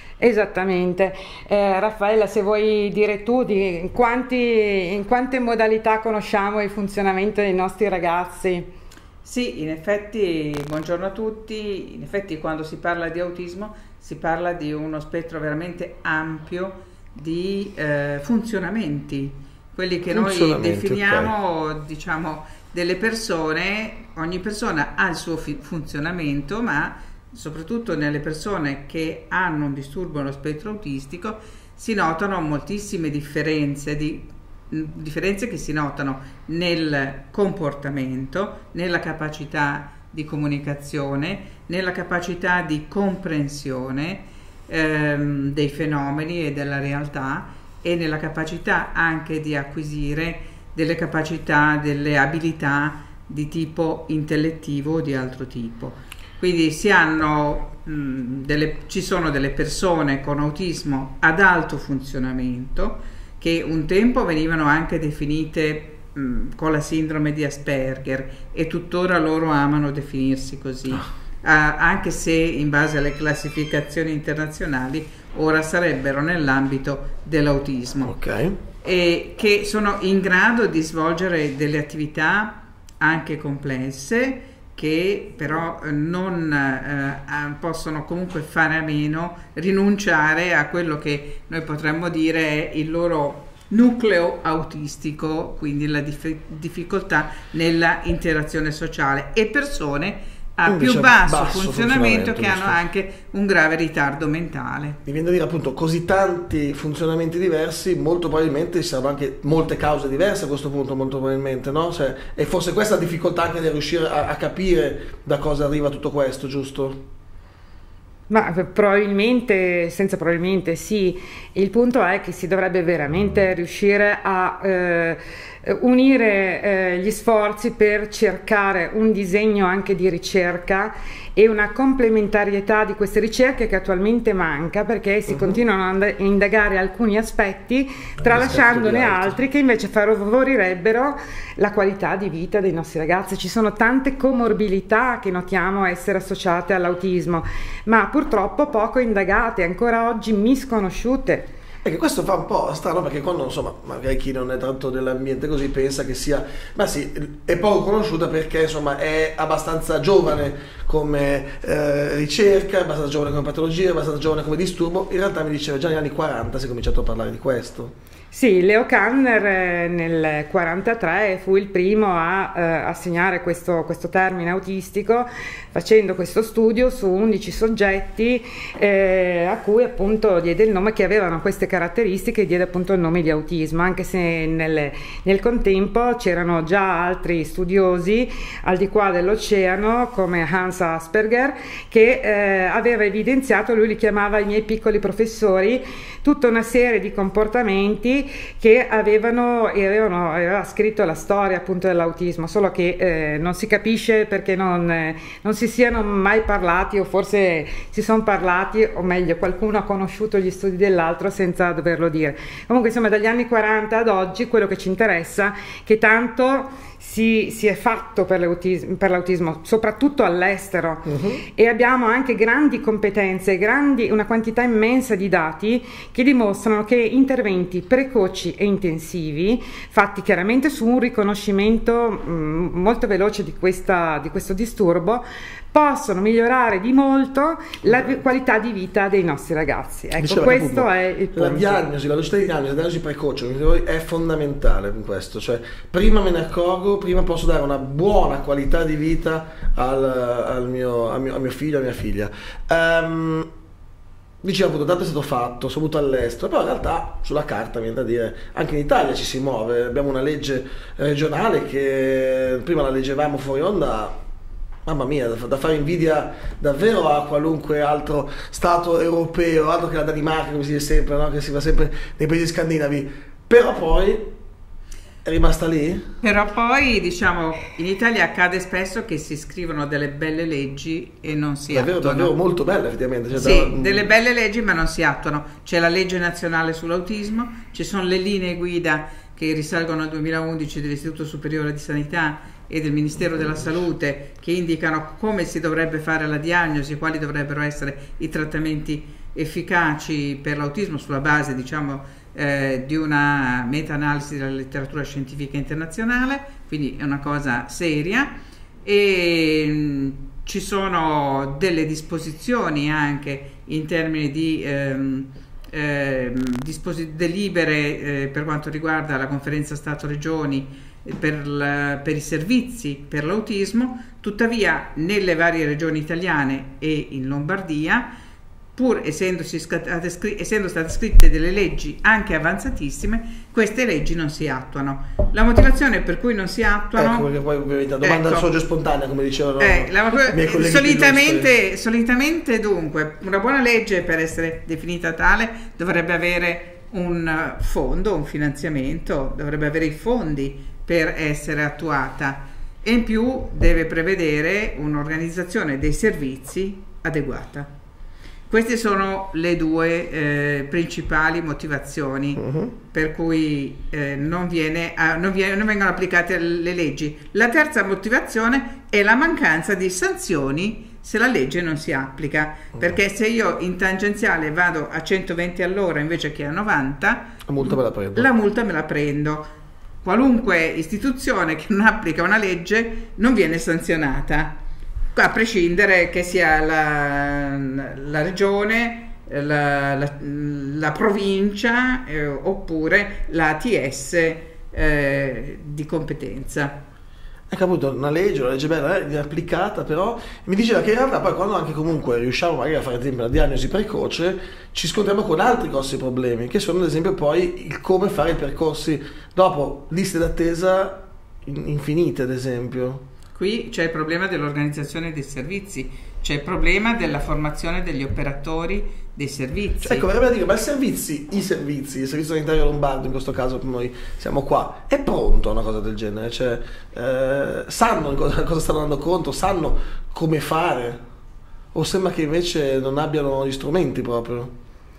Esattamente. Eh, Raffaella, se vuoi dire tu di in, quanti, in quante modalità conosciamo il funzionamento dei nostri ragazzi? Sì, in effetti, buongiorno a tutti, in effetti quando si parla di autismo si parla di uno spettro veramente ampio di eh, funzionamenti, quelli che noi definiamo, okay. diciamo, delle persone, ogni persona ha il suo funzionamento, ma soprattutto nelle persone che hanno un disturbo nello spettro autistico, si notano moltissime differenze, di, differenze che si notano nel comportamento, nella capacità di comunicazione, nella capacità di comprensione ehm, dei fenomeni e della realtà e nella capacità anche di acquisire delle capacità, delle abilità di tipo intellettivo o di altro tipo. Quindi hanno, mh, delle, ci sono delle persone con autismo ad alto funzionamento che un tempo venivano anche definite mh, con la sindrome di Asperger e tuttora loro amano definirsi così. Oh. Uh, anche se in base alle classificazioni internazionali ora sarebbero nell'ambito dell'autismo. Okay. E che sono in grado di svolgere delle attività anche complesse che però eh, non eh, possono comunque fare a meno, rinunciare a quello che noi potremmo dire è il loro nucleo autistico, quindi la dif- difficoltà nella interazione sociale. E persone a più basso, basso funzionamento, funzionamento, che hanno anche un grave ritardo mentale. Mi viene da dire appunto così tanti funzionamenti diversi, molto probabilmente ci saranno anche molte cause diverse a questo punto, molto probabilmente, no? Cioè, e forse questa difficoltà anche di riuscire a, a capire da cosa arriva tutto questo, giusto? Ma probabilmente, senza probabilmente sì, il punto è che si dovrebbe veramente riuscire a eh, unire eh, gli sforzi per cercare un disegno anche di ricerca e una complementarietà di queste ricerche che attualmente manca perché si uh-huh. continuano a indagare alcuni aspetti tralasciandone altri che invece favorirebbero la qualità di vita dei nostri ragazzi. Ci sono tante comorbilità che notiamo essere associate all'autismo, ma purtroppo poco indagate, ancora oggi misconosciute. Che questo fa un po' strano perché quando insomma magari chi non è tanto dell'ambiente così pensa che sia, ma sì, è poco conosciuta perché insomma è abbastanza giovane come eh, ricerca, abbastanza giovane come patologia, è abbastanza giovane come disturbo, in realtà mi diceva già negli anni 40 si è cominciato a parlare di questo. Sì, Leo Kanner eh, nel 1943 fu il primo a eh, assegnare questo, questo, termine autistico facendo questo studio su 11 soggetti eh, a cui appunto diede il nome che avevano queste caratteristiche e diede appunto il nome di autismo, anche se nel, nel contempo c'erano già altri studiosi al di qua dell'oceano come Hans Asperger che eh, aveva evidenziato, lui li chiamava i miei piccoli professori, tutta una serie di comportamenti che avevano, avevano aveva scritto la storia appunto dell'autismo, solo che eh, non si capisce perché non, eh, non, si siano mai parlati o forse si sono parlati o meglio qualcuno ha conosciuto gli studi dell'altro senza doverlo dire. Comunque insomma dagli anni 40 ad oggi quello che ci interessa è che tanto si, si, è fatto per l'autismo, per l'autismo soprattutto all'estero, uh-huh. e abbiamo anche grandi competenze, grandi, una quantità immensa di dati che dimostrano che interventi precoci e intensivi, fatti chiaramente su un riconoscimento mh, mm, molto veloce di, questa, di questo disturbo, possono migliorare di molto la qualità di vita dei nostri ragazzi. Ecco, Diceva questo appunto, è il punto. La diagnosi, la velocità di diagnosi, la diagnosi precoce è fondamentale in questo, cioè prima me ne accorgo, prima posso dare una buona qualità di vita al, al, mio, al, mio, al mio, figlio, a mia figlia. Um, Diceva appunto, tanto è stato fatto, venuto all'estero, però in realtà sulla carta viene da dire, anche in Italia ci si muove, abbiamo una legge regionale che prima la leggevamo fuori onda, Mamma mia, da, fare invidia davvero a qualunque altro Stato europeo, altro che la Danimarca, come si dice sempre, no? che si va sempre nei paesi scandinavi. Però poi è rimasta lì? Però poi, diciamo, in Italia accade spesso che si scrivono delle belle leggi e non si davvero, attuano. Davvero molto belle, effettivamente. Cioè, sì, da... delle belle leggi ma non si attuano. C'è la legge nazionale sull'autismo, ci sono le linee guida che risalgono al 2011 dell'Istituto Superiore di Sanità e del Ministero della Salute che indicano come si dovrebbe fare la diagnosi, quali dovrebbero essere i trattamenti efficaci per l'autismo sulla base diciamo, eh, di una meta-analisi della letteratura scientifica internazionale, quindi è una cosa seria. E mh, mm, ci sono delle disposizioni anche in termini di ehm, eh, delibere eh, per quanto riguarda la conferenza Stato-Regioni per, la, per, i servizi per l'autismo, tuttavia nelle varie regioni italiane e in Lombardia, pur essendo state scritte delle leggi anche avanzatissime, queste leggi non si attuano. La motivazione per cui non si attuano... Ecco, perché poi ovviamente la domanda ecco, sorge spontanea, come dicevano eh, la, solitamente, solitamente dunque, una buona legge per essere definita tale dovrebbe avere un fondo, un finanziamento, dovrebbe avere i fondi per essere attuata e in più deve prevedere un'organizzazione dei servizi adeguata. Queste sono le due eh, principali motivazioni uh-huh. per cui eh, non, viene, uh, non, viene, non, vengono applicate le leggi. La terza motivazione è la mancanza di sanzioni se la legge non si applica, uh-huh. perché se io in tangenziale vado a 120 all'ora invece che a 90, la multa me la prendo. La multa me la prendo. Qualunque istituzione che non applica una legge non viene sanzionata a prescindere che sia la, la regione, la, la, la provincia eh, oppure la ATS eh, di competenza. Hai capito? Una legge, una legge bella, eh, applicata però, mi diceva che in realtà poi quando anche comunque riusciamo magari a fare ad esempio la diagnosi precoce, ci scontriamo con altri grossi problemi, che sono ad esempio poi il come fare i percorsi dopo liste d'attesa infinite ad esempio. Qui c'è il problema dell'organizzazione dei servizi, c'è il problema della formazione degli operatori dei servizi. Cioè, ecco, verrebbe a dire, ma i servizi, i servizi, il servizio sanitario lombardo, in questo caso noi siamo qua, è pronto a una cosa del genere? Cioè, eh, sanno cosa, cosa stanno andando contro, sanno come fare? O sembra che invece non abbiano gli strumenti proprio?